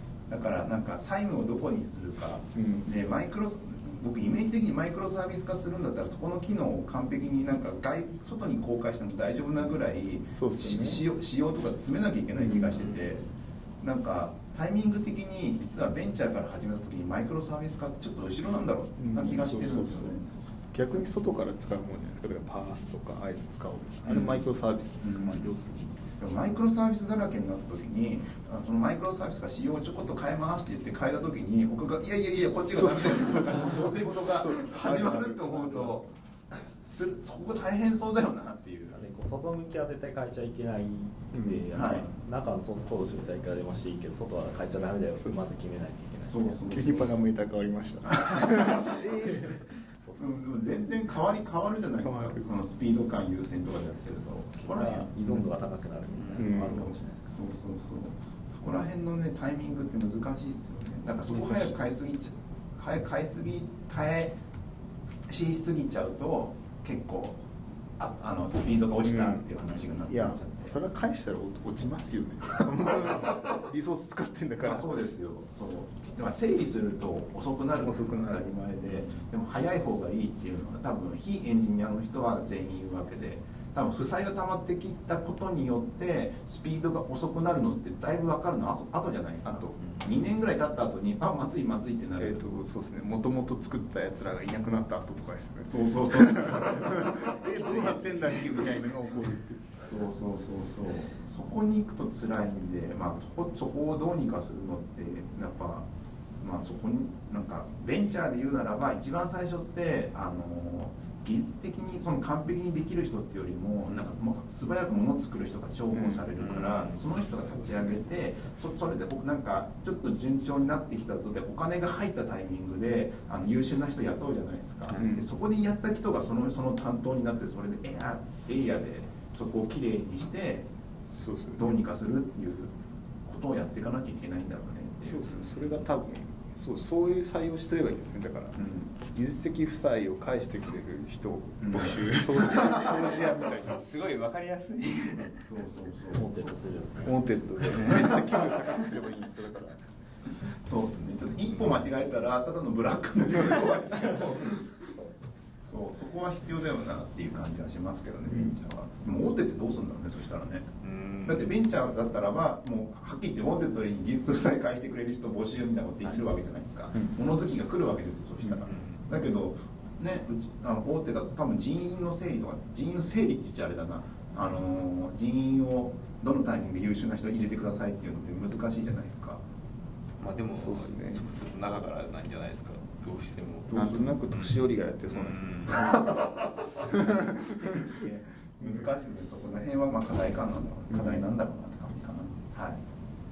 だからなんか債務をどこにするか、うんでマイクロ僕イメージ的にマイクロサービス化するんだったらそこの機能を完璧になんか外外に公開しても大丈夫なぐらいそうっすよねししようしようとか詰めなきゃいけない気がしてて、なんかタイミング的に実はベンチャーから始めた時にマイクロサービス化ってちょっと後ろなんだろうな気がしてるんですよね、逆に外から使うもんじゃないですかだからパースとかああいうの使おううんあれマイクロサービスですか、うんまあ要するにでもマイクロサービスだらけになった時にあそのマイクロサービスが仕様をちょこっと変えますって言って変えた時に他が「いやいやいやこっちがダメだよ」調整事が始まると思うとすするそこ大変そうだよなっていうなんでこう外向きは絶対変えちゃいけないんで、うんやっぱはい中のソースコード修正いくらでもしていいけど外は変えちゃダメだよってそうそうまず決めないといけないですそうねそうキューパがメーター変わりましたうそうそうんでも全然変わり変わるじゃないです変わかるそのスピード感優先とかでやってるとそこら辺依存度が高くなるみたいなのがあるかもしれないですけど、そうそうそうそこら辺のねタイミングって難しいですよねなんかそこ早く買いすぎちゃ変え買いすぎ変えしすぎちゃうと結構ああのスピードが落ちたっていう話がなっいちゃやって、それは返したら落ちますよね そんなリソース使ってんだかまらあそうですよそう、まあ、整理すると遅くなるのが遅くなる当たり前ででも早い方がいいっていうのは多分非エンジニアの人は全員言うわけで多分負債が溜まってきたことによってスピードが遅くなるのってだいぶ分かるのはあそ後じゃないですか後2年ぐらい経った後にあまずいまずいってなえるっ、とそうですねもともと作ったやつらがいなくなった後とかですよねそうそうそうそうえどうなってんだっけみたいなのが起こるってそうそうそうそこに行くと辛いんで、まあ、そこそこをどうにかするのってやっぱ、まあ、そこになんかベンチャーで言うならば一番最初ってあの技術的にその完璧にできる人っていうよりもなんかもう素早くものを作る人が重宝されるから、うんその人が立ち上げてそそれで僕なんかちょっと順調になってきたぞでお金が入ったタイミングであの優秀な人雇うじゃないですか、うんでそこでやった人がそのその担当になってそれでえやえいやでそこをきれいにしてそうですねどうにかするっていうことをやっていかなきゃいけないんだろうねっていそうう。ですねそれが多分そうそういう採用してればいいですねだから、技術的負債を返してくれる人を募 集、掃除掃除屋みたいなすごい分かりやすいそう そう思ってるとするんですねモンテッドでめっちゃ給料高くすればいいんですよだからそうですねちょっと一歩間違えたらただのブラックになる怖いですけどそうそこは必要だよなっていう感じはしますけどねベンチャーはでも大手ってどうするんだろうねそしたらねうんだってベンチャーだったらばもうはっきり言って大手とに技術負債返してくれる人募集みたいなことできるわけじゃないですか、い物好きが来るわけですよそしたら、うんだけどねうちあの大手だと多分人員の整理とか人員の整理って言っちゃあれだなあのー人員をどのタイミングで優秀な人入れてくださいっていうのって難しいじゃないですかまあでもそうっすねそうすると中からなんじゃないですかどうしてもなんとなく年寄りがやってそうなうん難しいですねそこら辺はまあ課題感なんだろう課題なんだろうなって感じかな、はい